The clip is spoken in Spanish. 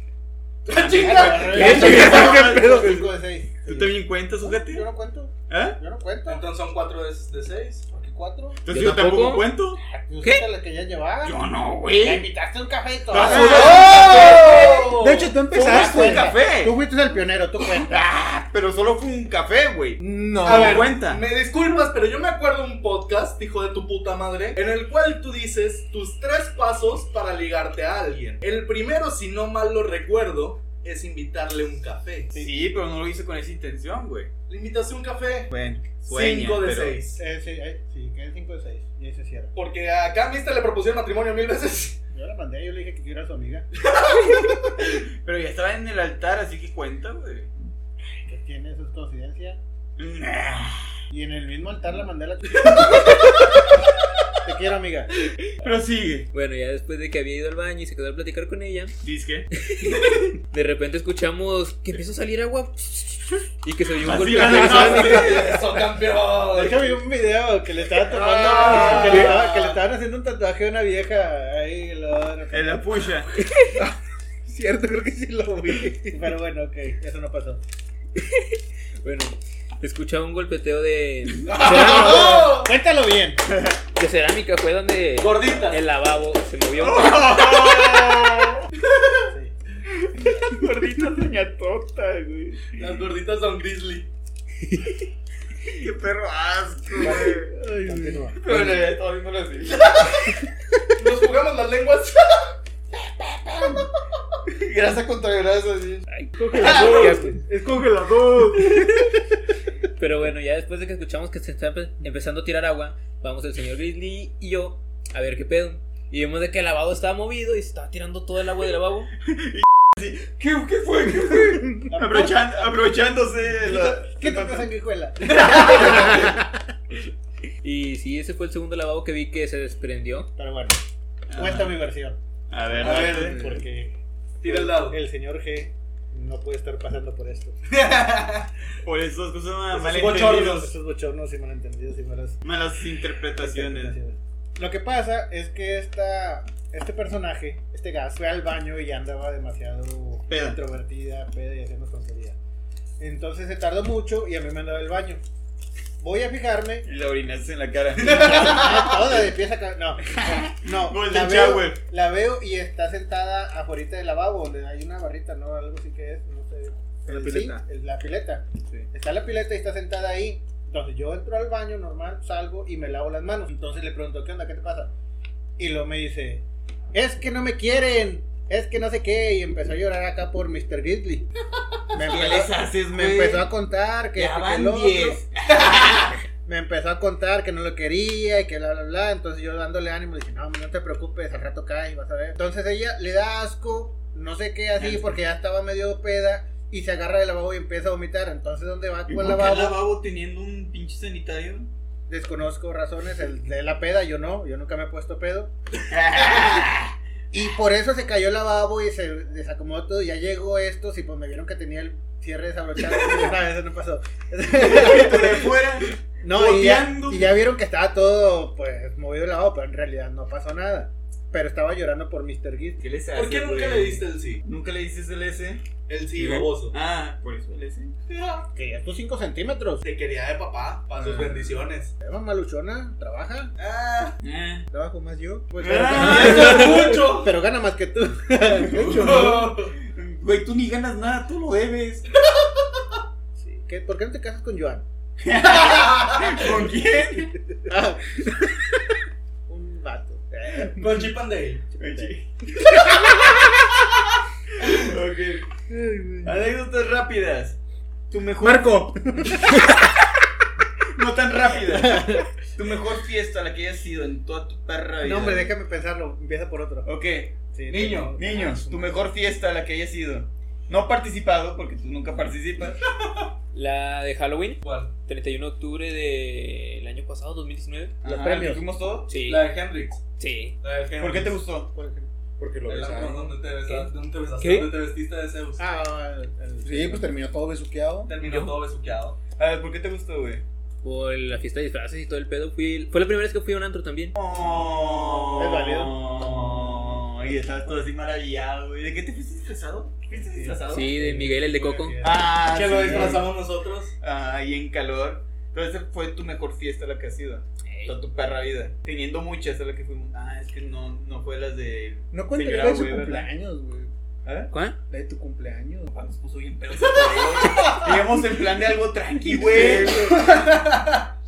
¿Qué? ¿Qué pedo? 5 de 6. ¿Tú también cuentas, Yo ojete? no cuento, ¿Ah? yo no cuento. Entonces son 4 de 6. ¿Por qué 4? Entonces Yo yo tampoco tampoco. cuento. ¿Usted se Ah, pues, la quería llevar? Yo no, ¿La güey. invitaste a un café y todo? Ah, ¡Oh! De hecho, tú empezaste. Fue un café. Tú fuiste el pionero, tú cuentas. Ah, pero solo fue un café, güey. No. A ver, cuenta. Me disculpas, pero yo me acuerdo un podcast, hijo de tu puta madre, en el cual tú dices tus tres pasos para ligarte a alguien. El primero, si no mal lo recuerdo, es invitarle un café. Sí, pero no lo hice con esa intención, güey. Le invitas un café. Bueno, 5 de 6. Eh, sí, ahí- sí, que 5 de 6. Y ahí se cierra. Porque acá a Mister le propusieron matrimonio mil veces. Yo la mandé, yo le dije que yo era su amiga. Pero ya estaba en el altar, así que cuenta, güey. Que tiene sus coincidencias. Nah. Y en el mismo altar la mandé a la chica. Te quiero, amiga. Pero sigue. Bueno, ya después de que había ido al baño y se quedó a platicar con ella, Dice que. de repente escuchamos que empieza a salir agua y que se oyó un Así golpe. la dejaste. Eso, campeón. De hecho, vi un video que le estaban tomando. Ah. que, le estaba- que le estaban haciendo un tatuaje a una vieja. Ahí, lo. En la puya. Cierto, creo que sí lo vi. Pero bueno, ok, eso no pasó. Bueno, escuchaba un golpeteo de, Ah, Cuéntalo bien. de cerámica, fue donde Gordita. el lavabo se movió. un poco. Gordita doña tota, güey. Las gorditas son grizzly. Qué perro asco, güey. Continúa. Pero ya estaba viéndolo así. Nos jugamos las lenguas. Grasa contra grasa, sí. Ay, qué asco. Es congelador. Pero bueno, ya después de que escuchamos que se está empe- empezando a tirar agua, vamos el señor Grizzly y yo a ver qué pedo. Y vemos de que el lavabo estaba movido y se estaba tirando todo el agua del lavabo. ¿Qué, ¿Qué fue? ¿Qué fue? Aprovechan- aprovechándose. La... ¿Qué te pasa, sanguijuela? Y sí, ese fue el segundo lavabo que vi que se desprendió. Pero bueno, cuenta mi versión. Ah. A ver, A a ver. eh. ver, porque Tira el dado. el señor G no puede estar pasando por esto. Por esas cosas ma- Esos bochornos, Ah, malentendidos. esos bochornos y malentendidos y malas Malas interpretaciones. Lo que pasa es que esta, este personaje, este gas, fue al baño y ya andaba demasiado Peda. introvertida, peda y haciendo tonterías. Entonces se tardó mucho y a mí me andaba el baño. Voy a fijarme Y la orinaste en la cara. Toda de pies a cabeza. No, no. Golden la, veo, shower. la veo y está sentada afuera del lavabo, donde hay una barrita, ¿no? Algo así que es, no sé. La El pileta. zinc, el- la pileta. Sí. Está la pileta y está sentada ahí. Entonces yo entro al baño normal, salgo y me lavo las manos. Entonces le pregunto, ¿qué onda? ¿Qué te pasa? Y luego me dice, es que no me quieren, es que no sé qué. Y empezó a llorar acá por Mr. Grizzly. Me ¿Qué empezó, les haces, me güey? empezó a contar que, Ya que van el otro. 10. Me empezó a contar que no lo quería y que bla, bla, bla. Entonces yo dándole ánimo, le dije, no, hombre, no te preocupes, al rato cae y vas a ver. Entonces ella le da asco, no sé qué, Este. así, porque ya estaba medio peda y se agarra del lavabo y empieza a vomitar. Entonces, ¿dónde va? ¿Y por ¿Cuál qué el lavabo? lavabo teniendo un pinche sanitario? Desconozco razones, el de la peda, yo no, yo nunca me he puesto pedo. y por eso se cayó el lavabo y se desacomodó todo. Y ya llegó estos y pues me vieron que tenía el cierre desabrochado. no, eso no pasó. de fuera. No, y ya, Boteando. y ya vieron que estaba todo pues movido el lavabo, pero en realidad no pasó nada. Pero estaba llorando por Mr. Git. ¿Qué les haces? ¿Por qué nunca güey? le diste el sí? ¿Nunca le dices el S? El sí, baboso. Ah, por eso el S. Que estos 5 centímetros. Te quería de papá, para sus Ah. bendiciones. Es maluchona, trabaja, Ah, Ah. trabajo más yo. Pues, Ah, mucho. Pero gana más que tú. Güey, tú ni ganas nada, tú lo debes. Sí, ¿qué- ¿Por qué no te casas con Joan? ¿Con quién? Ah. Un vato. Eh, Con Chip and Dale. ok. Anécdotas rápidas. Tu mejor. Marco. No tan rápida. Tu mejor fiesta, la que hayas sido en toda tu perra vida. No, hombre, déjame pensarlo. Empieza por otro. Ok. Sí, Niño, tengo- niños, tu mejor fiesta, la que hayas sido. No participado, porque tú nunca participas. La de Halloween, ¿Cuál? 31 de octubre del año pasado, 2019. Los Ajá, premios. ¿que ¿Fuimos todos? Sí, La de Hendrix. sí. La de Hendrix. ¿Por qué te gustó? Porque lo El ves árbol ahí. donde te besaste, donde te besaste, ¿Qué? donde te vestiste de Zeus. Ah, el- el- Sí, pues terminó todo besuqueado. Terminó todo besuqueado. A ver, ¿por qué te gustó, güey? Por la fiesta de disfraces y todo el pedo. Fui, fue la primera vez que fui a un antro también. Es Es válido. Y estabas todo así maravillado, güey. ¿De qué te fuiste disfrazado? ¿Qué fuiste disfrazado? Sí, de Miguel el de Coco. Ah, que lo sí. disfrazamos nosotros. Ah, y en calor. Entonces fue tu mejor fiesta la que has ido. Ey. Toda tu perra vida. Teniendo muchas a la que fuimos. Ah, es que no, no fue las de. No cuenta Señora, la de su güey, ¿verdad? cumpleaños, güey. ¿Ah? ¿Cuál? La de tu cumpleaños. Cuando se puso bien pedo. ese pedo. Digamos en plan de algo tranqui, güey.